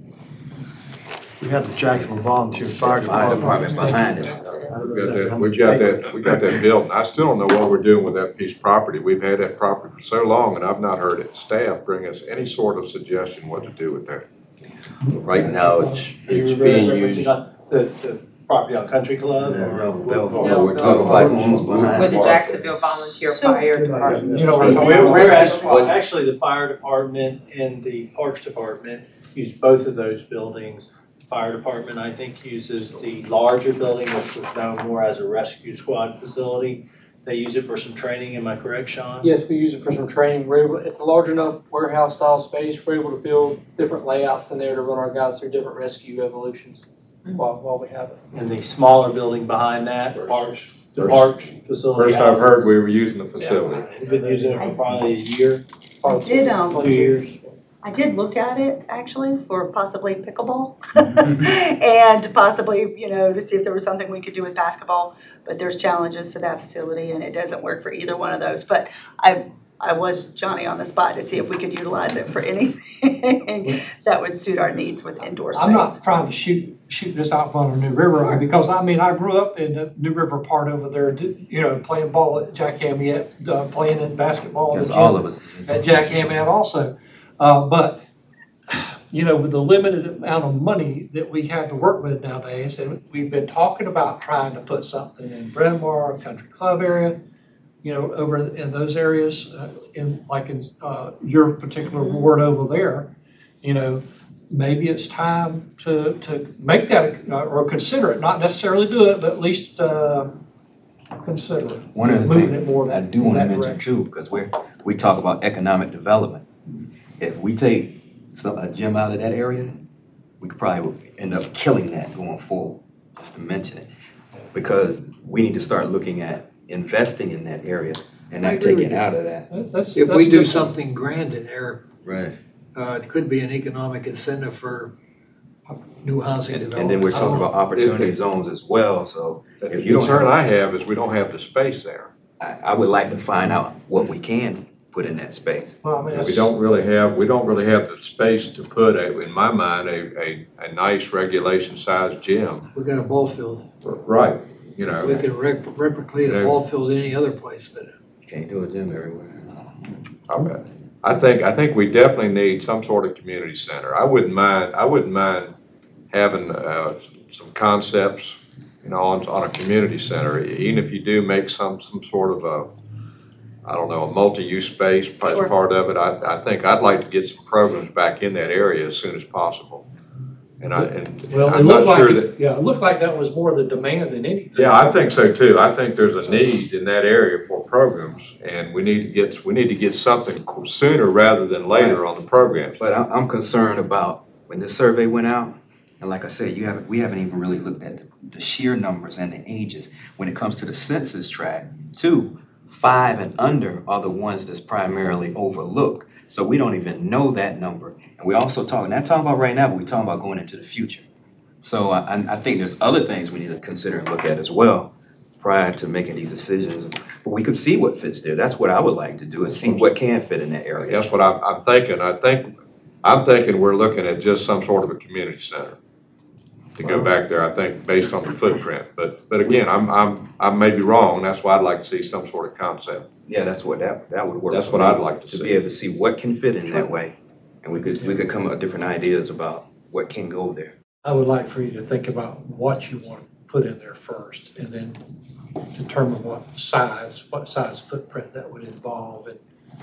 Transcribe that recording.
We have the Jacksonville Volunteer Fire Fire Department. department behind it. I don't We know got exactly how that, we much got acreage. that, we got that built. I still don't know what we're doing with that piece of property. We've had that property for so long and I've not heard it, staff bring us any sort of suggestion what to do with that. Right now, it's, it's being used. the, the property on Country Club or? No, No, we're talking about homes behind With the. Jacksonville Volunteer So- Fire Department. You know, We're, we're actually, actually, the fire department and the parks department use both of those buildings. Fire department, I think, uses the larger building, which was known more as a rescue squad facility. They use it for some training, am I correct, Sean? Yes, we use it for some training. We're able, it's a large enough warehouse style space. We're able to build different layouts in there to run our guys through different rescue evolutions while, while we have it. And the smaller building behind that, the parks, the First- parks facility. First I've heard we were using the facility. We've been using it for probably a year, I did, um, two years. I did look at it actually for possibly pickleball. And possibly, you know, to see if there was something we could do with basketball. But there's challenges to that facility and it doesn't work for either one of those. But I, I was Johnny on the spot to see if we could utilize it for anything that would suit our needs with indoor space. I'm not trying to shoot, shoot this out on New River, because I mean, I grew up in the New River part over there, you know, playing ball at Jack Amyette, uh, playing in basketball. in Because all gym of us. At Jack Amyette also. Uh, but, you know, with the limited amount of money that we have to work with nowadays, and we've been talking about trying to put something in Brynn Marr Country Club area, you know, over in those areas, uh, in, like in, uh, your particular ward over there, you know, maybe it's time to, to make that, uh, or consider it, not necessarily do it, but at least, uh, consider it. One of the Moving things it more I that, do wanna mention direction. too, because we're, we talk about economic development. If we take some, a gym out of that area, we could probably end up killing that going forward, just to mention it. Because we need to start looking at investing in that area and I not agree with taking you. out of that. That's- that's- If that's we do good. something grand in there, Right. uh, it could be an economic incentive for new housing And, development. and then we're talking I about opportunity zones as well, so The if you don't concern have, I have is we don't have the space there. I, I would like to find out what we can put in that space. Well, I mean, We that's- don't really have, we don't really have the space to put a, in my mind, a, a, a nice regulation sized gym. know. We got a ball field. Right, you know. We can rep- replicate a Yeah. ball field any other place, but Can't do a gym everywhere. I I think, I think we definitely need some sort of community center. I wouldn't mind, I wouldn't mind having, uh, some concepts, you know, on, on a community center. Even if you do make some, some sort of a, I don't know, a multi-use space as Sure. part of it, I, I think I'd like to get some programs back in that area as soon as possible. And I, and Well, it I'm not looked sure like, that. it- yeah, it looked like that was more the demand than anything. Yeah, I think so too. I think there's a need in that area for programs, and we need to get, we need to get something sooner rather than later on the programs. But I'm, I'm concerned about when this survey went out, and like I said, you haven't, we haven't even really looked at the, the sheer numbers and the ages. When it comes to the census tract, two, five and under are the ones that's primarily overlooked. So we don't even know that number. And we also talking, not talking about right now, but we're talking about going into the future. So I, I I think there's other things we need to consider and look at as well prior to making these decisions. But we could see what fits there. That's what I would like to do, is see what can fit in that area. That's what I'm, I'm thinking. I think, I'm thinking we're looking at just some sort of a community center to go back there, I think, based on the footprint. But, but again, I'm, I'm, I may be wrong, that's why I'd like to see some sort of concept. Yeah, that's what, that, that would work. That's what I'd like to To see. be able to see what can fit in that way. And we could, we could come up with different ideas about what can go there. I would like for you to think about what you want to put in there first and then determine what size, what size footprint that would involve and,